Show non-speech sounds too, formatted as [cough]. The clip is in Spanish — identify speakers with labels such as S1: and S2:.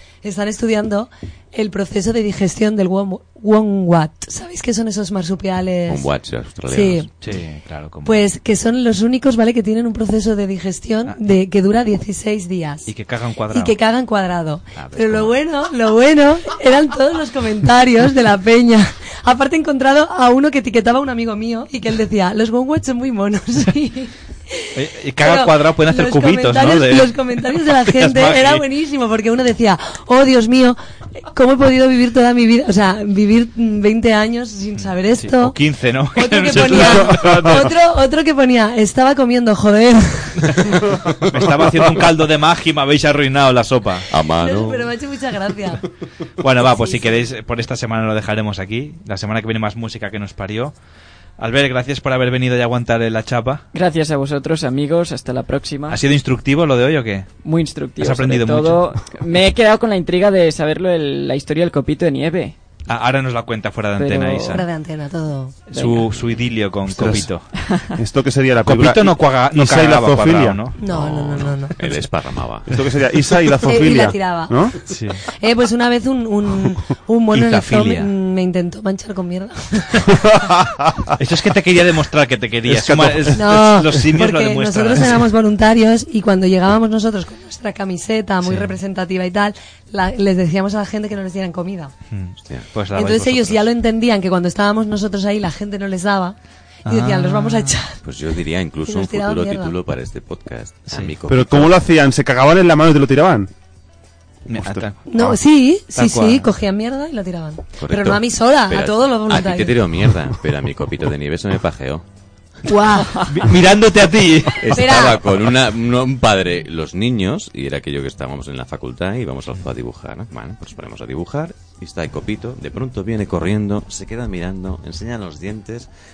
S1: están estudiando el proceso de digestión del wom- wombat. ¿Sabéis qué son esos marsupiales?
S2: Un watch australiano.
S3: Sí. claro. Como...
S1: Pues que son los únicos, ¿vale? Que tienen un proceso de digestión de que dura 16 días.
S3: Y que cagan cuadrado.
S1: Y que cagan cuadrado.
S3: A ver,
S1: Pero lo bueno, lo bueno, eran todos los comentarios de la peña. Aparte he encontrado a uno que etiquetaba a un amigo mío y que él decía, los Womwats son muy monos. [laughs] Y,
S3: Oye, Y caga
S1: claro,
S3: cuadrado, pueden hacer
S1: los
S3: cubitos, ¿no?
S1: comentarios-
S3: De-
S1: Los comentarios
S3: [laughs]
S1: de la
S3: Hostias,
S1: gente
S3: Maki.
S1: era buenísimo porque uno decía, oh Dios mío, ¿cómo he podido vivir toda mi vida? O sea, vivir mm, 20 años sin saber
S3: Sí,
S1: esto.
S3: o 15, ¿no? [laughs]
S1: que ponía- [laughs] otro, otro que ponía, estaba comiendo, joder.
S3: Me estaba haciendo un caldo de magia y me habéis arruinado la sopa.
S2: A
S1: [laughs] Pero me ha hecho mucha gracia.
S3: Bueno, va, pues si queréis, eh, por esta semana lo dejaremos aquí. La semana que viene más música que nos parió. Albert, gracias por haber venido y aguantar eh, la chapa.
S4: Gracias a vosotros, amigos. Hasta la próxima.
S3: ¿Ha sido instructivo lo de hoy o qué?
S4: Muy instructivo.
S3: Has aprendido
S4: sobre
S3: mucho.
S4: todo, Me he quedado con la intriga de saberlo el- la historia del copito de nieve.
S3: Ah, ahora nos la cuenta fuera de
S4: Pero-
S3: antena, Isa.
S1: Fuera de antena, todo.
S3: Su, su idilio con Copito.
S5: Esto que sería la película.
S3: Copito no, cuaga, no
S5: Isa y la
S3: cagaba cuadrado,
S5: zoofilia.
S3: ¿no?
S1: No, no, no, no. no.
S2: Él esparramaba.
S5: Esto que sería Isa y [laughs] la
S1: Eh,
S5: zoofilia.
S1: y la tiraba.
S5: ¿No?
S3: Sí.
S1: [laughs] Eh, pues una vez un, un, un mono en el zoo me,
S3: Izafilia.
S1: me intentó manchar
S2: [laughs]
S1: con mierda.
S3: Eso es que te quería demostrar que te quería.
S5: Es que
S3: Suma-
S5: to-
S3: es-
S1: No,
S3: es- los simios lo
S1: porque
S3: demuestran.
S1: nosotros éramos voluntarios y cuando llegábamos nosotros con nuestra camiseta muy
S3: Sí.
S1: representativa y tal, la- les decíamos a la gente que no les dieran comida.
S3: Pues la vais
S1: Entonces ellos
S3: vosotros.
S1: ya lo entendían que cuando estábamos nosotros ahí la gente no les daba y decían,
S2: Ah.
S1: los vamos a echar. [laughs]
S2: Pues yo diría incluso
S1: Nos
S2: un
S1: tiraban
S2: futuro
S1: mierda.
S2: título para este podcast. A mi
S5: Pero
S2: copito.
S5: ¿cómo lo hacían? ¿Se cagaban en la mano y te lo tiraban?
S3: Mira, tal-
S1: No,
S2: Ah,
S1: sí,
S2: tal
S1: sí, sí,
S2: cual.
S1: cogían mierda y lo tiraban. Pero
S2: Correcto.
S1: no a mí sola,
S2: Pero
S1: a todos los
S2: A ti te
S1: voluntarios.
S2: tiró mierda, pero a mi copito de nieve se me pajeó. [laughs]
S1: Guau.
S3: Mirándote a ti.
S2: Estaba con una, no, un padre, los niños, y era aquello que estábamos en la facultad y íbamos al zoo a dibujar. ¿no? Bueno, pues ponemos a dibujar y está el copito. De pronto viene corriendo, se queda mirando, enseña los dientes,